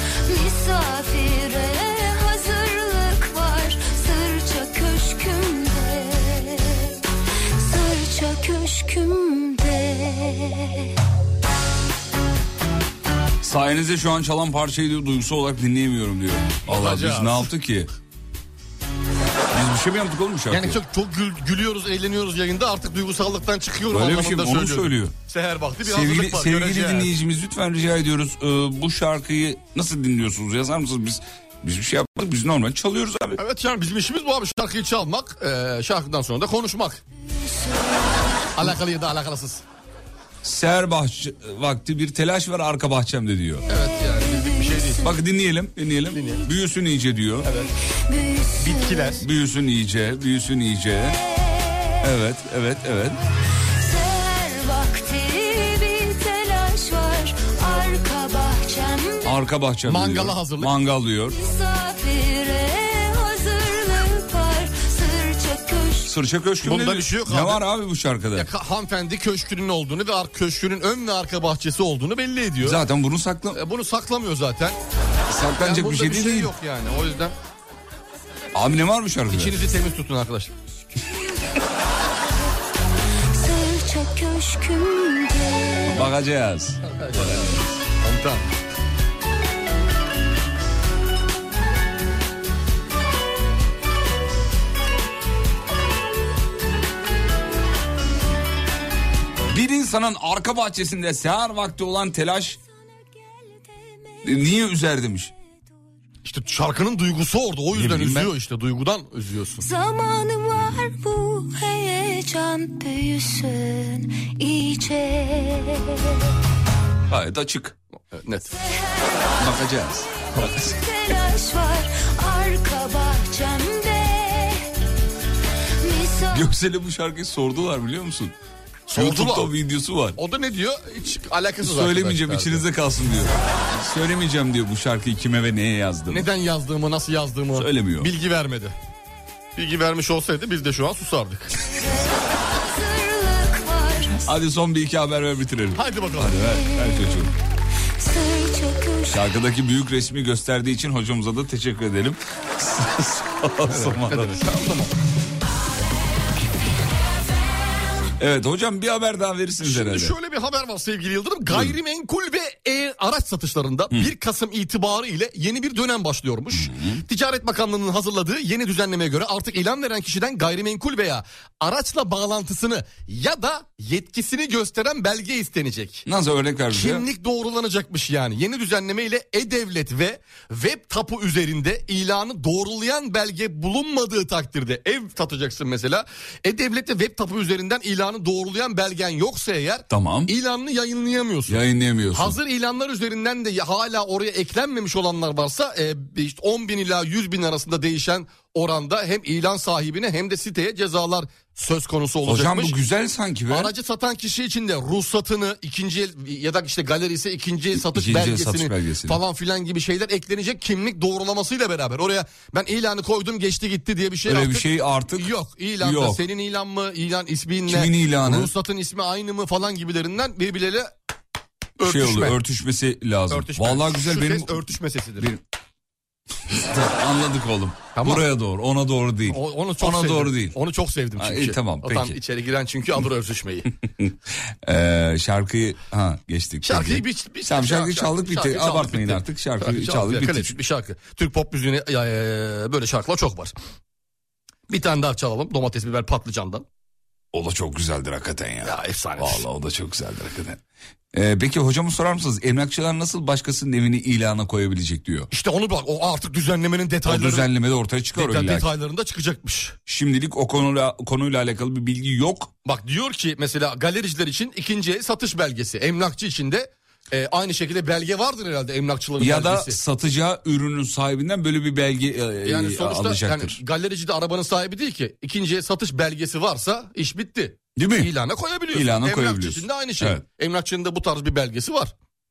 köşkümde Sayenizde şu an çalan parçayı diyor, duygusal olarak dinleyemiyorum diyor. Allah biz Olacağız. ne yaptık ki? Biz bir şey mi yaptık oğlum bu şarkıya? Yani çok çok gül- gülüyoruz, eğleniyoruz yayında. Artık duygusallıktan çıkıyorum Böyle bir şey anlamında mi? Onu mu söylüyorum. söylüyor? Seher baktı bir sevgili hazırlık var. sevgili göreceğiz. dinleyicimiz lütfen rica ediyoruz. Ee, bu şarkıyı nasıl dinliyorsunuz? Yazar mısınız? Biz biz bir şey yapmadık. Biz normal çalıyoruz abi. Evet yani bizim işimiz bu abi şarkıyı çalmak, eee, şarkıdan sonra da konuşmak. alakalı ya da alakalısız. Seher bahçe, vakti bir telaş var arka bahçemde diyor. Evet yani bizlik bir şey değil. Bak dinleyelim, dinleyelim. Büyüsün iyice diyor. Bitkiler. Büyüsün iyice, büyüsün iyice. Evet, evet, evet. Seher vakti bir telaş var Arka bahçemde Arka bahçemde Mangala diyor. hazırlık. Mangal diyor. misafire hazırlık var Sırça köşk Sırça köşkümde Bunda diyor. bir şey yok Ne abi. var abi bu şarkıda? Ya, ka- hanımefendi köşkünün olduğunu ve ar- köşkünün ön ve arka bahçesi olduğunu belli ediyor. Zaten bunu sakla E, bunu saklamıyor zaten. Yani saklanacak bunda bir şey değil. yok yani o yüzden. Abi ne var bu şarkıda? İçinizi temiz tutun arkadaşlar. Sırça köşkümde Bakacağız. Komutan. Bir insanın arka bahçesinde seher vakti olan telaş e, niye üzer demiş. İşte şarkının duygusu orada o yüzden bileyim ben. üzüyor işte duygudan üzüyorsun. Zamanı var bu heyecan büyüsün iyice Gayet açık. Net. Bakacağız. Telaş var arka bahçemde Misafir Göksel'e bu şarkıyı sordular biliyor musun? YouTube'da Sordular. videosu var. O da ne diyor? Hiç alakasız Söylemeyeceğim arkadaşlar. içinize kalsın diyor. Söylemeyeceğim diyor bu şarkıyı kime ve neye yazdım. Neden yazdığımı, nasıl yazdığımı Söylemiyor. bilgi vermedi. Bilgi vermiş olsaydı biz de şu an susardık. hazırlık var Hadi son bir iki haber ver bitirelim. Haydi bakalım. Hadi ver, ver çocuğum. Sırça köşk Şarkıdaki büyük resmi gösterdiği için hocamıza da teşekkür edelim. Sağ olsun. Evet hocam bir haber daha verirsiniz Şimdi herhalde. E, şöyle bir haber var sevgili Yıldırım. Gayrimenkul ve e, araç satışlarında 1 Kasım itibarı ile yeni bir dönem başlıyormuş. Ticaret Bakanlığı'nın hazırladığı yeni düzenlemeye göre artık ilan veren kişiden gayrimenkul veya araçla bağlantısını ya da yetkisini gösteren belge istenecek. Nasıl örnek ver bize? Kimlik doğrulanacakmış yani. Yeni düzenleme ile e-devlet ve web tapu üzerinde ilanı doğrulayan belge bulunmadığı takdirde ev satacaksın mesela. E-devlet ve web tapu üzerinden ilanı doğrulayan belgen yoksa eğer Tamam. ilanını yayınlayamıyorsun. Yayınlayamıyorsun. Hazır ilanlar üzerinden de hala oraya eklenmemiş olanlar varsa e, işte 10 bin ila 100 bin arasında değişen oranda hem ilan sahibine hem de siteye cezalar söz konusu olacakmış. Hocam bu güzel sanki be. Aracı satan kişi için de ruhsatını ikinci el ya da işte galerisi ikinci el satış, İkinci el belgesini, satış belgesini. falan filan gibi şeyler eklenecek kimlik doğrulamasıyla beraber. Oraya ben ilanı koydum geçti gitti diye bir şey Öyle bir artık şey artık Yok ilanda Yok. senin ilan mı ilan isminle Kimin ilanı? ruhsatın ismi aynı mı falan gibilerinden birbirleriyle şey örtüşme. oluyor örtüşmesi lazım. Örtüşme. Vallahi güzel Şu benim ses örtüşme sesidir. Benim- anladık oğlum. Tamam. Buraya doğru ona doğru değil. O- onu çok ona sevdim. doğru değil. Onu çok sevdim Ha, çünkü. iyi, tamam, o tam peki. içeri giren çünkü alır örtüşmeyi. Ee, şarkıyı ha geçtik. Şarkıyı Peki. bir, bir Tamam, şarkıyı şarkı- çaldık bitti. şarkıyı çaldık, Abartmayın bitti. artık. Şarkıyı çaldık ya, bitti. klasik bir şarkı. Türk pop müziğine e, böyle şarkılar çok var. Bir tane daha çalalım. Domates, biber, patlıcandan. O da çok güzeldir hakikaten ya. Ya efsane. Vallahi o da çok güzeldir hakikaten. Ee, peki hocamı sorar mısınız? Emlakçılar nasıl başkasının evini ilana koyabilecek diyor. İşte onu bak. O artık düzenlemenin O detayları. düzenlemede ortaya çıkar o deta- illa ki. detaylarında çıkacakmış. Şimdilik o konuyla, konuyla alakalı bir bilgi yok. Bak diyor ki mesela galericiler için ikinci el satış belgesi. Emlakçı için de e, aynı şekilde belge vardır herhalde emlakçıların Ya da belgesi. satacağı ürünün sahibinden böyle bir belge e, yani sonuçta yani alacaktır. galerici de arabanın sahibi değil ki. İkinci el satış belgesi varsa iş bitti. Değil mi? İlana koyabiliyorsun. İlana Emlakçı koyabiliyorsun. için de aynı şey. Evet. Emlakçının da bu tarz bir belgesi var.